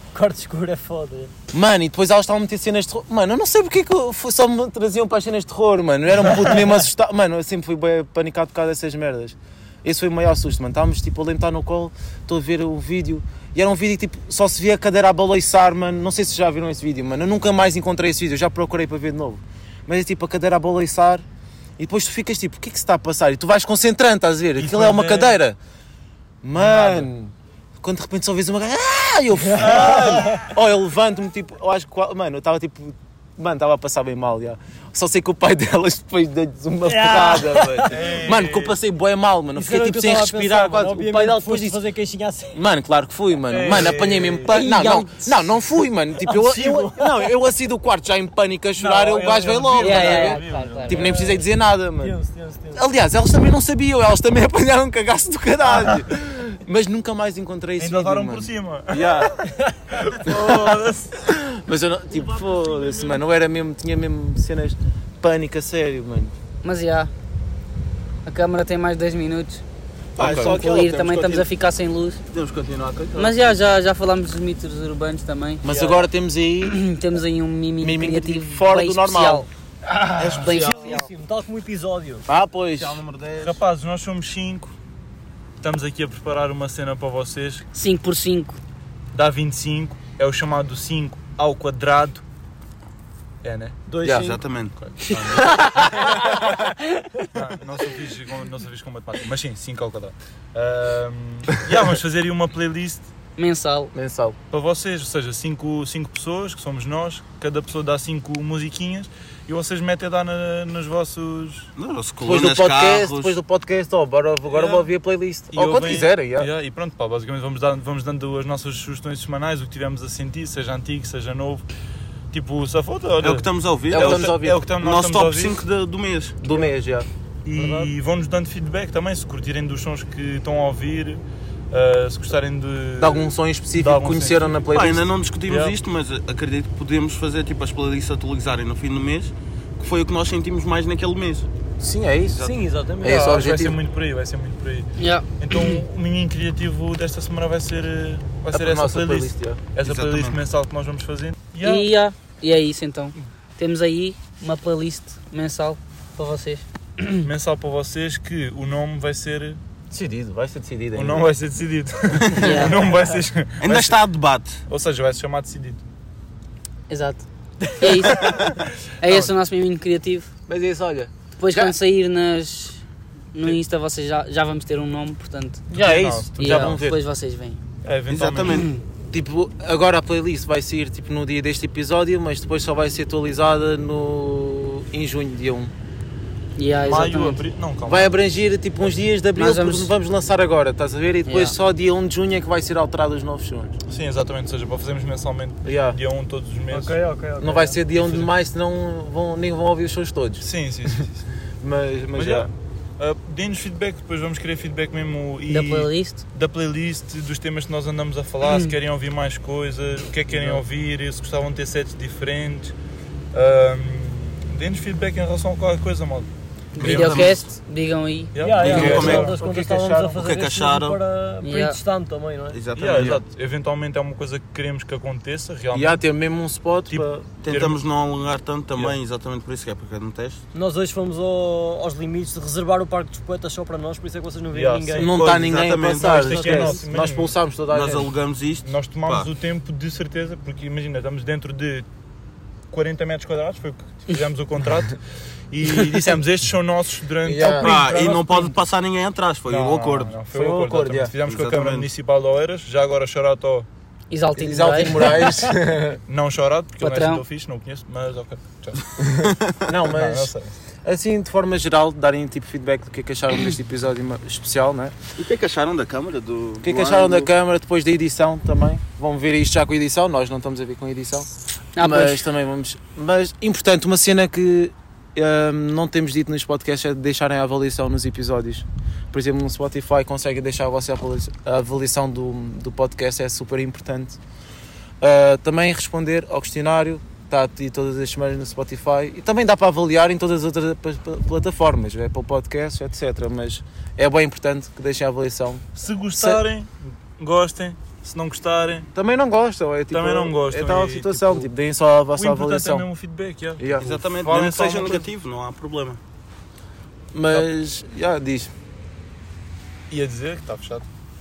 Corte escuro é foda. Mano, e depois elas estavam a meter cenas de terror. Mano, eu não sei porque que eu fui- só me traziam para as cenas de terror, mano. Eu era um puto mesmo assustado. Mano, eu sempre fui bem panicado por causa dessas merdas. Esse foi o maior susto, mano. Estávamos tipo, a lembrar no colo, estou a ver o vídeo. E era um vídeo que tipo, só se via a cadeira a balançar, mano. Não sei se já viram esse vídeo, mano. Eu nunca mais encontrei esse vídeo, eu já procurei para ver de novo. Mas é tipo a cadeira a balançar e depois tu ficas tipo, o que é que se está a passar? E tu vais concentrando, estás a ver? Aquilo é uma depois é- cadeira. Mano, quando de repente só vês uma gaja. Ah, eu mano. Oh, eu levanto-me, tipo, eu acho que. qua- Mano, eu estava tipo. Mano, estava a passar bem mal, já. Só sei que o pai delas depois deu-lhes uma Ah. porrada, mano. Mano, que eu passei bué mal, mano. Eu Isso Fiquei era o tipo que eu sem estava a respirar. pensar, mano. quase. O pai Obviamente dela depois foste disse. fazer queixinha assim. Mano, claro que fui, mano. Mano, apanhei mesmo pânico. Não, não, não, não fui, mano. Tipo, eu, eu, não, eu assim do quarto já em pânico a chorar, eu, o gajo veio logo. Yeah, mano. yeah, yeah, É, claro, claro. Tipo, nem precisei dizer nada, mano. Tenso, tenso, tenso. Aliás, elas também não sabiam, elas também apanharam um cagaço do caralho. Mas nunca mais encontrei esse Ainda vídeo, levaram mano. por cima. Yeah. Foda-se. Mas eu não, tipo, foda-se, mano, eu era mesmo, tinha mesmo cenas de pânico a sério, mano. Mas já. A câmara tem mais 10 minutos. Pá, é Ok. só Vou aquela, ir, podemos também estamos a continuar- ficar sem luz. Podemos continuar com aquela. Mas já, já, já falámos dos mitos urbanos também. Mas agora temos aí. Temos aí um mimimi, Mimimi criativo fora bem do normal. especial. bem especial. Sim, Tal como o episódio. Ah, pois. número 10. Rapazes, nós somos 5. Estamos aqui a preparar uma cena para vocês. 5 por 5 Dá 25. É o chamado 5 ao quadrado. É, né? Dois Yeah, sim. exatamente. Não, Ah, não sou fixe com, não sou fixe com matemática, mas sim, 5 ao quadrado. Ahm, yeah, vamos fazer aí uma playlist mensal. Mensal. para vocês, ou seja, 5 cinco, pessoas, que somos nós, cada pessoa dá 5 musiquinhas e vocês metem a dar na- nos vossos. Não, Depois se do colunas, podcast, carros. depois do podcast, ó, agora, agora Yeah. vou ouvir a playlist. E Ou quando ouvem- quiserem, yeah. Yeah, e pronto, pá, basicamente vamos, dar, vamos dando as nossas sugestões semanais, o que tivemos a sentir, seja antigo, seja novo. Tipo, safoda, olha. É o que estamos a ouvir. É o que estamos a ouvir. É o que estamos, nós Nosso estamos a top ouvir. 5 de- do mês. do mês, já. E vão-nos dando feedback também, se curtirem dos sons que estão a ouvir, ah, se gostarem de. De algum som em De específico que algum som conheceram em na Pá, playlist. ainda não discutimos Yeah. isto, mas eh, acredito que podemos fazer tipo as playlists atualizarem no fim do mês, que foi o que nós sentimos mais naquele mês. Sim, é isso. Sim, exatamente. É esse o Ah, acho que vai ser objetivo. muito por aí, vai ser muito por aí. Yeah. Então o menino criativo desta semana vai ser, eh, vai ser a essa nossa playlist. playlist, yeah. Essa Exatamente. playlist mensal que nós vamos fazer. Yeah. E, yeah, e é isso então. Temos aí uma playlist mensal para vocês. Mensal para vocês que o nome vai ser. Decidido, vai ser decidido O ainda. nome vai ser decidido. o Yeah, nome vai ser. Ainda está a debate. Ou seja, vai se chamar decidido. Exato. É isso. É esse o nosso mimimi criativo. Tá Mas é isso, olha. Depois Já. quando sair nas no Insta vocês já, já vamos ter um nome, portanto. Já é Não, isso. tu- Já yeah, vão ver. Depois vocês veem. É, eventualmente. Exatamente. Tipo, agora a playlist vai sair tipo, no dia deste episódio, mas depois só vai ser atualizada no... em junho, dia 1. Yeah, Maio, exatamente. abril. Não, calma. Vai abranger tipo uns dias de abril, Nós vamos... vamos- porque vamos lançar agora, estás a ver? E depois Yeah. só dia 1 de junho é que vai ser alterado os novos sons. Sim, exatamente. Ou seja, para fazermos mensalmente Yeah. dia 1 todos os meses. Ok, ok, ok. Não vai ser dia 1 de maio, senão vão, nem vão ouvir os sons todos. Sim, sim, sim. sim. Mas, mas, Mas já. já. Ah, Deem-nos feedback, depois vamos querer feedback mesmo e Da playlist. Uhum. da playlist, dos temas que nós andamos a falar, se querem ouvir mais coisas, o que é que querem ouvir, se gostavam de ter sets diferentes. Ahm, Deem-nos feedback em relação a qualquer coisa, mal. Videocast, digam aí. Yeah, yeah, Digam no como é- final das o que é contas que estávamos acharam? a fazer o que é que este vídeo acharam? para, para Yeah. ir testando também, não é? Yeah, Exatamente. exato. Eventualmente é uma coisa que queremos que aconteça, realmente. Já tem mesmo um spot Tipo, para- Tentamos não alongar tanto também, Yeah. exatamente por isso que é, porque é um teste. Nós hoje fomos ao- aos limites de reservar o Parque dos Poetas só para nós, por isso é que vocês não veem Yeah, ninguém. Não Pois, está ninguém a exatamente. passar, Isto é que é nosso, esquece. mesmo. Nós expulsámos toda a é. Nós gente. alugamos isto. Nós tomámos Pá. o tempo de certeza, porque imagina, estamos dentro de 40 metros quadrados, foi o que fizemos o contrato, e dissemos estes são nossos durante Yeah. Pá, para e não nós- pode passar ninguém atrás, foi Não, o não, acordo. não, não, foi, o acordo. exatamente. yeah. Fizemos com a Exatamente. Câmara Municipal de Oeiras, já agora charato ao Exaltino Exaltino Moraes. Não chorado, porque eu Patrão. não estou fixe, não o conheço, mas ok. Tchau. Não, Não, não mas sei. assim, de forma geral, darem tipo feedback do que é que acharam deste episódio ma- especial, né? E o que é que acharam da câmara? Do, O que é que acharam da câmara, depois da edição também? Vão ver isto já com edição, nós não estamos a ver com edição. Ah, mas pois. também vamos. Mas, importante, uma cena que hum, não temos dito nos podcasts é de deixarem a avaliação nos episódios. Por exemplo, no Spotify conseguem deixar a vossa avalia- a avaliação do, do podcast, é super importante. Uh, também responder ao questionário, está a ti todas as semanas no Spotify. E também dá para avaliar em todas as outras pa- pa- plataformas, é, para o podcast, etc. Mas é bem importante que deixem a avaliação. Se gostarem, gostem. Se não gostarem, Também não gostam, é tipo. Também não gostam É tal e, situação, tipo, tipo, deem só a o vossa importante é avaliação. mesmo o feedback. yeah. Yeah. Exatamente, Falem nem que só seja uma coisa. negativo, não há problema. Mas, já, diz. Ia dizer que está fechado.